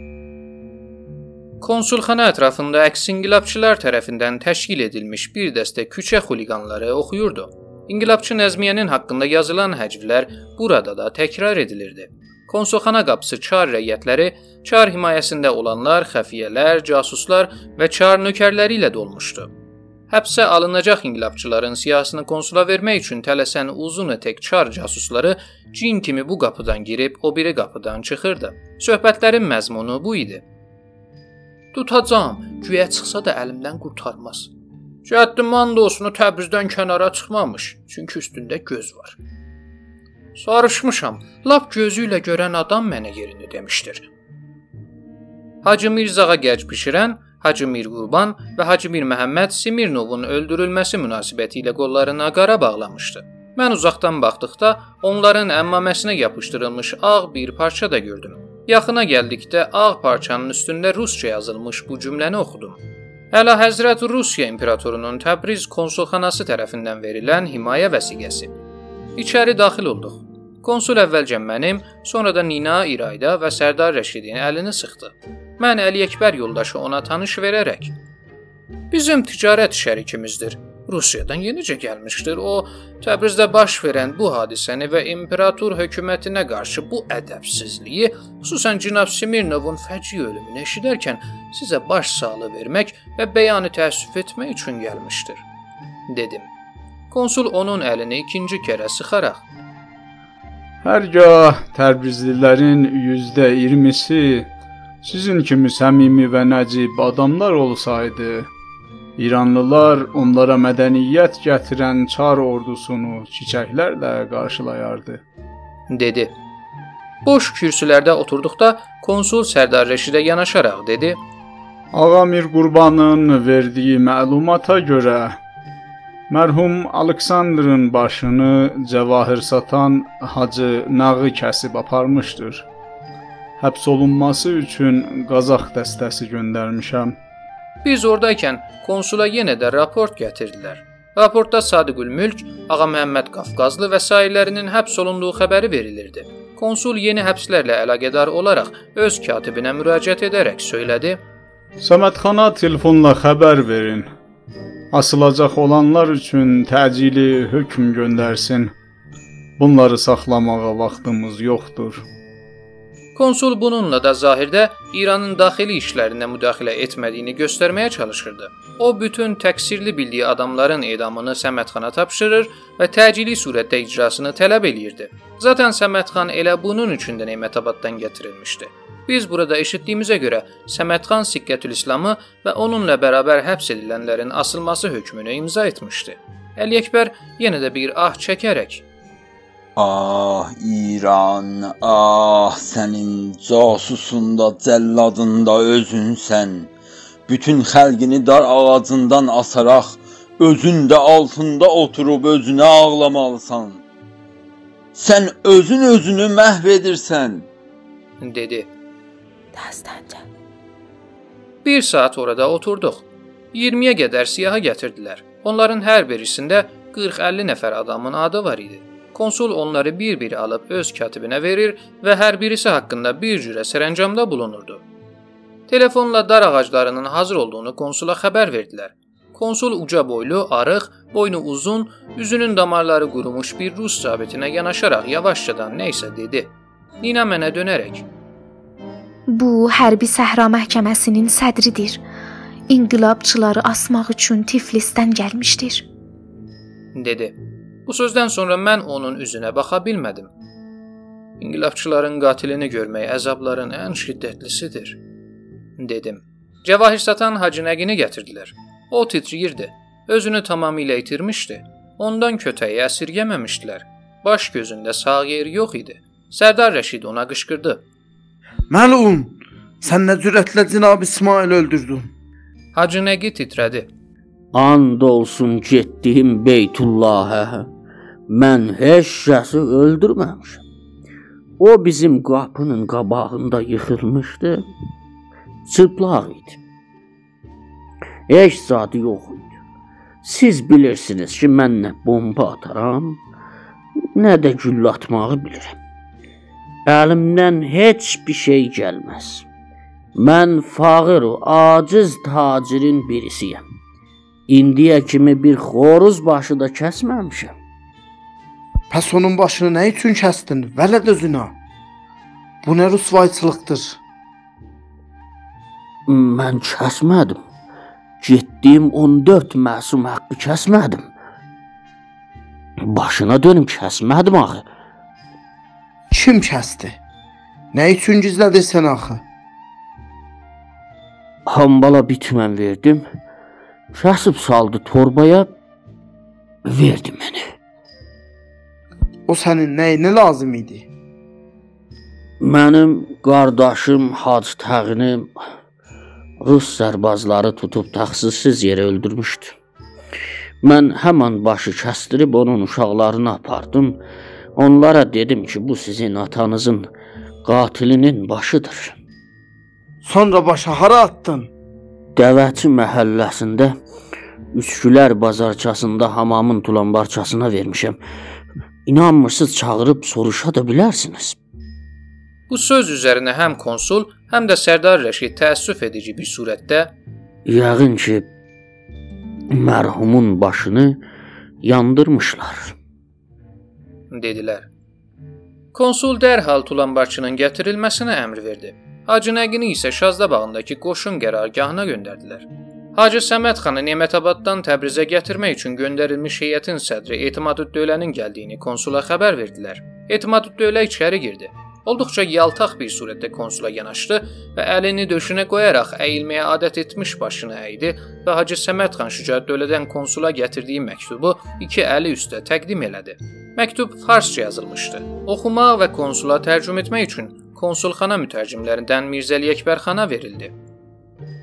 Konsulxana ətrafında əks-inqilabçılar tərəfindən təşkil edilmiş bir dəstə küçə xuliqanları oxuyurdu. İnqilabçı Nəzmiyyənin haqqında yazılan həcvlər burada da təkrar edilirdi. Konsulxana qapısı çar rəiyyətləri, çar himayəsində olanlar, xəfiyyələr, casuslar və çar nökərləri ilə dolmuşdu. Həbsə alınacaq inqilabçıların siyasını konsula vermək üçün tələsən uzun etek çar casusları cin kimi bu qapıdan girib o biri qapıdan çıxırdı. Söhbətlərin məzmunu bu idi. Tutacam, güyə çıxsa da əlimdən qurtarmaz. Cəddim mandosunu Təbrizdən kənara çıxmamış, çünki üstündə göz var. Sarışmışam. Lap gözü ilə görən adam mənə yerini demişdir. Hacı Mirzağa gərc bişirən Hacı Mir Qurban və Hacı Mir Məhəmməd Smirnovun öldürülməsi münasibətilə qollarına qara bağlamışdı. Mən uzaqdan baxdıqda onların əmmaməsinə yapışdırılmış ağ bir parça da gördüm. Yaxına gəldikdə ağ parçanın üstündə rusca yazılmış bu cümləni oxudum. Əla Həzrət Rusiya imperatorunun Təbriz konsulxanası tərəfindən verilən himayə vəsiqəsi. İçəri daxil olduq. Konsul əvvəlcə mənim, sonra da Nina, İrayda və Sərdar Rəşidin əlini sıxdı. Mən Əli Əkbər yoldaşı ona tanış verərək Bizim ticarət şərikimizdir. Rusiyadan yenicə gəlmişdir. O Təbrizdə baş verən bu hadisəni və imperator hökumətinə qarşı bu ədəbsizliyi, xüsusən cənab Smirnovun fəci ölümünü eşidərkən sizə baş sağlığı vermək və bəyanı təəssüf etmək üçün gəlmişdir, dedim. Konsul onun əlini ikinci kərə sıxaraq Hərgah Təbrizlilərin %20-si Sizin kimi səmimi və nəcib adamlar olsaydı, İranlılar onlara mədəniyyət gətirən çar ordusunu çiçəklərlə qarşılayardı, dedi. Boş kürsülərdə oturduqda konsul Sərdar Rəşidə yanaşaraq dedi: Ağa Mir Qurbanın verdiyi məlumata görə mərhum Aleksandrın başını cəvahir satan Hacı Nağı kəsib aparmışdır həbs olunması üçün Qazax dəstəsi göndərmişəm. Biz ordaykən konsula yenə də raport gətirdilər. Raportda Sadiqül Mülk, Ağa Məhəmməd Qafqazlı və sairələrinin həbs olunduğu xəbəri verilirdi. Konsul yeni həbslərlə əlaqədar olaraq öz katibinə müraciət edərək söylədi: "Səmədxana telefonla xəbər verin. Asılacaq olanlar üçün təcili hökm göndərsin. Bunları saxlamağa vaxtımız yoxdur." Konsul bununla da zahirdə İranın daxili işlərinə müdaxilə etmədiyini göstərməyə çalışırdı. O bütün təqsirli bildiyi adamların edamını Səmədxana tapşırır və təcili surətdə icrasını tələb eləyirdi. Zaten Səmədxan elə bunun üçün də Nemətabaddan gətirilmişdi. Biz burada eşitdiyimizə görə Səmədxan Siqqətül İslamı və onunla bərabər həbs edilənlərin asılması hökmünü imza etmişdi. Əli Əkbər yenə də bir ah çəkərək Ah İran, ah sənin casusunda, cəlladında özünsən. Bütün xəlqini dar ağacından asaraq özün də altında oturub özünə ağlamalısan. Sən özün özünü məhv edirsən, dedi. Dastanca. Bir saat orada oturduq. 20-yə qədər siyahı gətirdilər. Onların hər birisində 40-50 nəfər adamın adı var idi. Konsul onları bir-bir alıb öz katibinə verir və hər birisi haqqında bir cürə sərəncamda bulunurdu. Telefonla dar ağaclarının hazır olduğunu konsula xəbər verdilər. Konsul uca boylu, arıq, boynu uzun, üzünün damarları qurumuş bir rus zabitinə yanaşaraq yavaşcadan nə isə dedi. Nina mənə dönərək: Bu hərbi səhra məhkəməsinin sədridir. İnqilabçıları asmaq üçün Tiflisdən gəlmişdir. dedi. Bu sözdən sonra mən onun üzünə baxa bilmədim. İnqilabçıların qatilini görmək əzabların ən şiddətlisidir, dedim. Cəvahir satan Hacı Nəqini gətirdilər. O titrəyirdi. Özünü tamamilə itirmişdi. Ondan kötəyi əsirgəməmişdilər. Baş gözündə sağ yeri yox idi. Sərdar Rəşid ona qışqırdı. Məlun, sən nə cürətlə cənab İsmail öldürdün? Hacı Nəqi titrədi. And olsun getdiyim Beytullahə. Mən heç kəsi öldürməmişəm. O bizim qapının qabağında yıxılmışdı. Çıplaq idi. Heç zadı yox idi. Siz bilirsiniz ki, mən nə bomba ataram, nə də güllə atmağı bilirəm. Əlimdən heç bir şey gəlməz. Mən fağır, aciz tacirin birisiyəm. İndiyə kimi bir xoruz başı da kəsməmişəm. Pəs onun başını nə üçün kəsdin? Vələd özünə. Bu nə rüsvayçılıqdır? Mən kəsmədim. Getdiyim 14 məsum haqqı kəsmədim. Başına dönüm kəsmədim axı. Kim kəsdi? Nə üçün gizlədirsən axı? Hambala bitmən verdim. Kəsib saldı torbaya, verdi məni. O sənin nəyinə lazım idi? Mənim qardaşım Hac Təğini Rus sərbazları tutub təxsissiz yerə öldürmüşdü. Mən həmin başı kəsdirib onun uşaqlarını apardım. Onlara dedim ki, bu sizin atanızın qatilinin başıdır. Sonra başa hara atdın? Dəvəçi məhəlləsində Üçgülər bazarçasında hamamın tulambarçasına vermişəm. İnanmırsınız çağırıb soruşa da bilərsiniz. Bu söz üzərinə həm konsul, həm də Sərdar Rəşid təəssüf edici bir surətdə Yəqin ki mərhumun başını yandırmışlar. Dedilər. Konsul dərhal tulambarçının gətirilməsinə əmr verdi. Hacı Nəqini isə Şazda bağındakı qoşun qərargahına göndərdilər. Hacı Səməd xanı Nemətabaddan Təbrizə gətirmək üçün göndərilmiş heyətin sədri Etimadüddövlənin gəldiyini konsula xəbər verdilər. Etimadüddövlə içəri girdi. Olduqca yaltaq bir surətdə konsula yanaşdı və əlini döşünə qoyaraq əyilməyə adət etmiş başını əydi və Hacı Səməd xan Şücaətdövlədən konsula gətirdiyi məktubu iki əli üstə təqdim elədi. Məktub farsça yazılmışdı. Oxumaq və konsula tərcümə etmək üçün konsulxana mütərcimlərindən Mirzəli Əkbərxana verildi.